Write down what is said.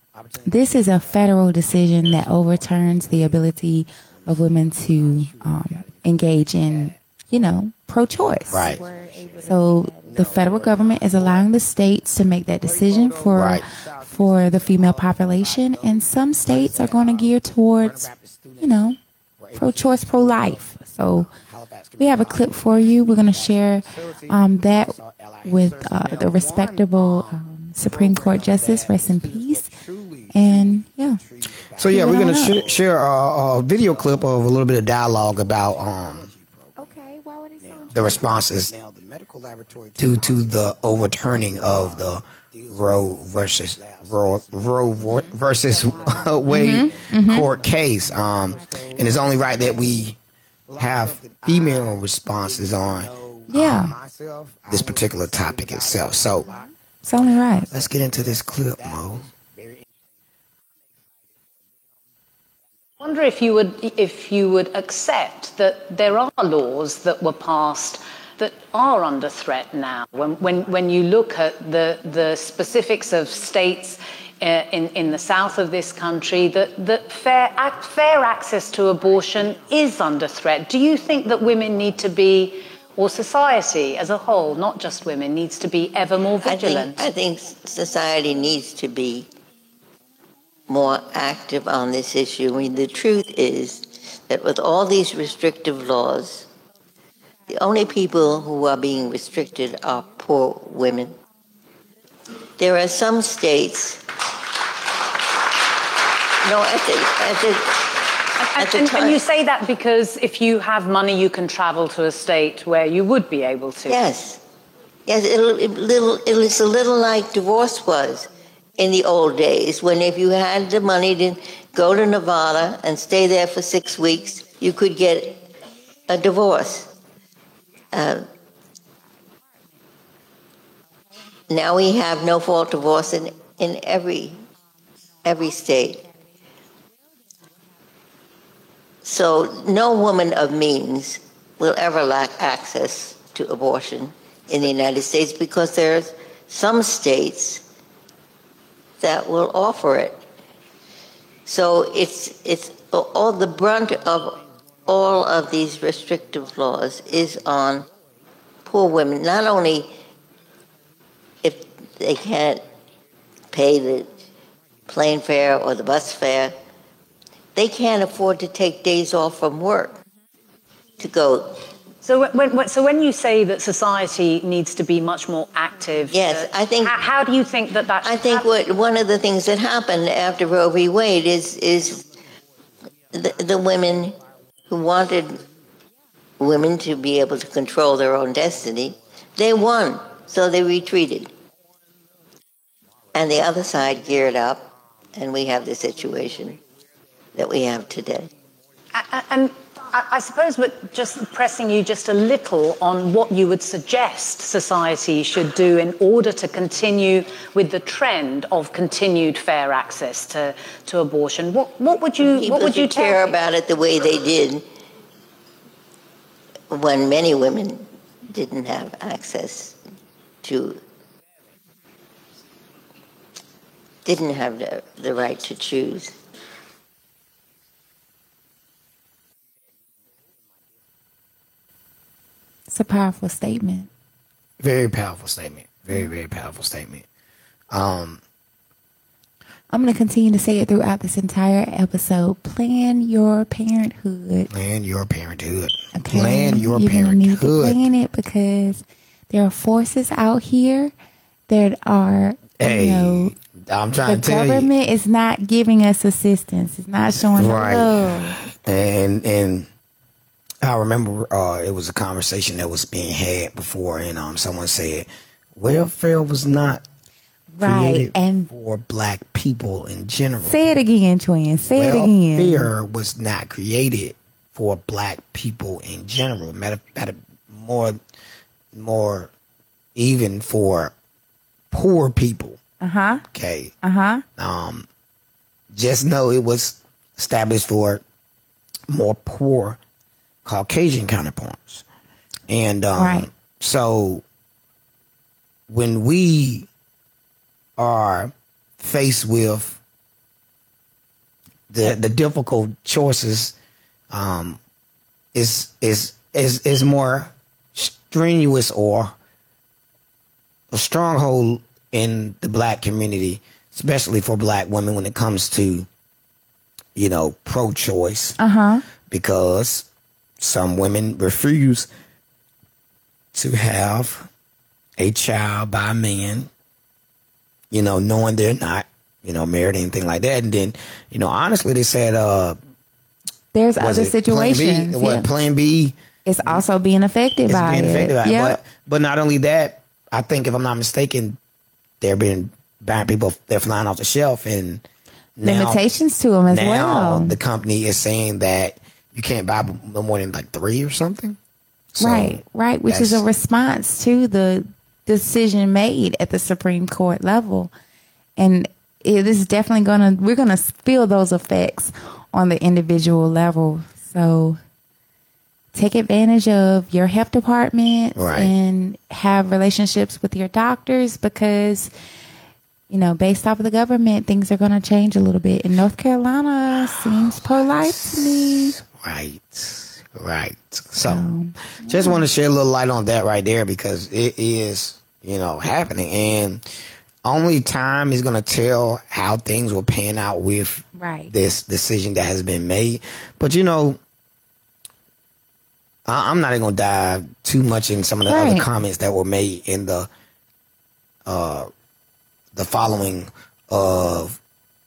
this is a federal decision that overturns the ability of women to um, engage in, you know, pro-choice, Right. so the federal government is allowing the states to make that decision for Right. for the female population, and some states are going to gear towards, you know, pro-choice, pro-life. So we have a clip for you. We're going to share um, that with uh, the respectable um, Supreme Court Justice, rest in peace, and yeah, So yeah, we're Keep it gonna on up. sh- share a, a video clip of a little bit of dialogue about um, the responses due to the overturning of the Roe versus Roe, Roe versus Wade court case. Um, and it's only right that we have female responses on um, yeah, this particular topic itself. So it's only right. let's get into this clip, Mo. wonder if you would if you would accept that there are laws that were passed that are under threat now when when when you look at the the specifics of states uh, in, in the south of this country, that, that fair, ac- fair access to abortion is under threat. Do you think that women need to be, or society as a whole, not just women, needs to be ever more I vigilant? think, I think s- society needs to be more active on this issue. I mean, the truth is that with all these restrictive laws, the only people who are being restricted are poor women. There are some states. No, at the, at the, And, At the and- and time- you say that because if you have money, you can travel to a state where you would be able to. yes, yes. It'll, it little, it was a little like divorce was in the old days when if you had the money to go to Nevada and stay there for six weeks, you could get a divorce. Uh, now we have no fault divorce in, in every every state. So no woman of means will ever lack access to abortion in the United States because there are some states that will offer it. So it's it's all the brunt of all of these restrictive laws is on poor women. Not only if they can't pay the plane fare or the bus fare, they can't afford to take days off from work to go. So when, when, so when you say that society needs to be much more active, Yes, uh, I think- How, how do you think that that? I think what one of the things that happened after Roe v. Wade is is the, the women who wanted women to be able to control their own destiny, they won, so they retreated, and the other side geared up, and we have the situation that we have today. A- And I I suppose, but just pressing you just a little on what you would suggest society should do in order to continue with the trend of continued fair access to, to abortion. What, what would you people what would you should care tell- about it the way they did when many women didn't have access to didn't have the, the right to choose It's a powerful statement. Very powerful statement. Very very powerful statement. Um, I'm going to continue to say it throughout this entire episode. Plan your parenthood. plan your parenthood. Okay? Plan your You're gonna need to parenthood. Plan it because there are forces out here that are, Hey, you know, I'm the trying to tell you. government is not giving us assistance. It's not showing Right. love. and and I remember uh, it was a conversation that was being had before, and um, someone said welfare was not Right. created And for black people in general. say it again, twin. Say it again. Welfare was not created for black people in general. Matter, matter more, more, even for poor people. Uh huh. Okay, Uh huh. um, just know it was established for more poor Caucasian counterparts, and um, Right. so when we are faced with the the difficult choices, um, is is is is more strenuous or a stronghold in the black community, especially for black women when it comes to, you know, pro choice. Uh uh-huh. huh. Because some women refuse to have a child by a man, you know, knowing they're not, you know, married, anything like that. And then, you know, honestly, they said, uh, There's was other it Plan B? situations. What, yeah. Plan B? it's also being affected It's by being affected it. by it. yeah. But, but not only that, I think if I'm not mistaken, there have been bad people they're flying off the shelf and now, Limitations to them as now well. the company is saying that you can't buy no more than like three or something. So, right, right, which is a that's- response to the decision made at the Supreme Court level, and it is definitely gonna we're gonna feel those effects on the individual level. So take advantage of your health department Right. and have relationships with your doctors because. You know, based off of the government, things are going to change a little bit. And North Carolina seems Oh, polite to me. Right. Right. So just want to shed a little light on that right there because it is, you know, happening. And only time is gonna tell how things will pan out with Right. this decision that has been made. But you know, I, I'm not even gonna dive too much in some of the other Right. comments that were made in the uh the following of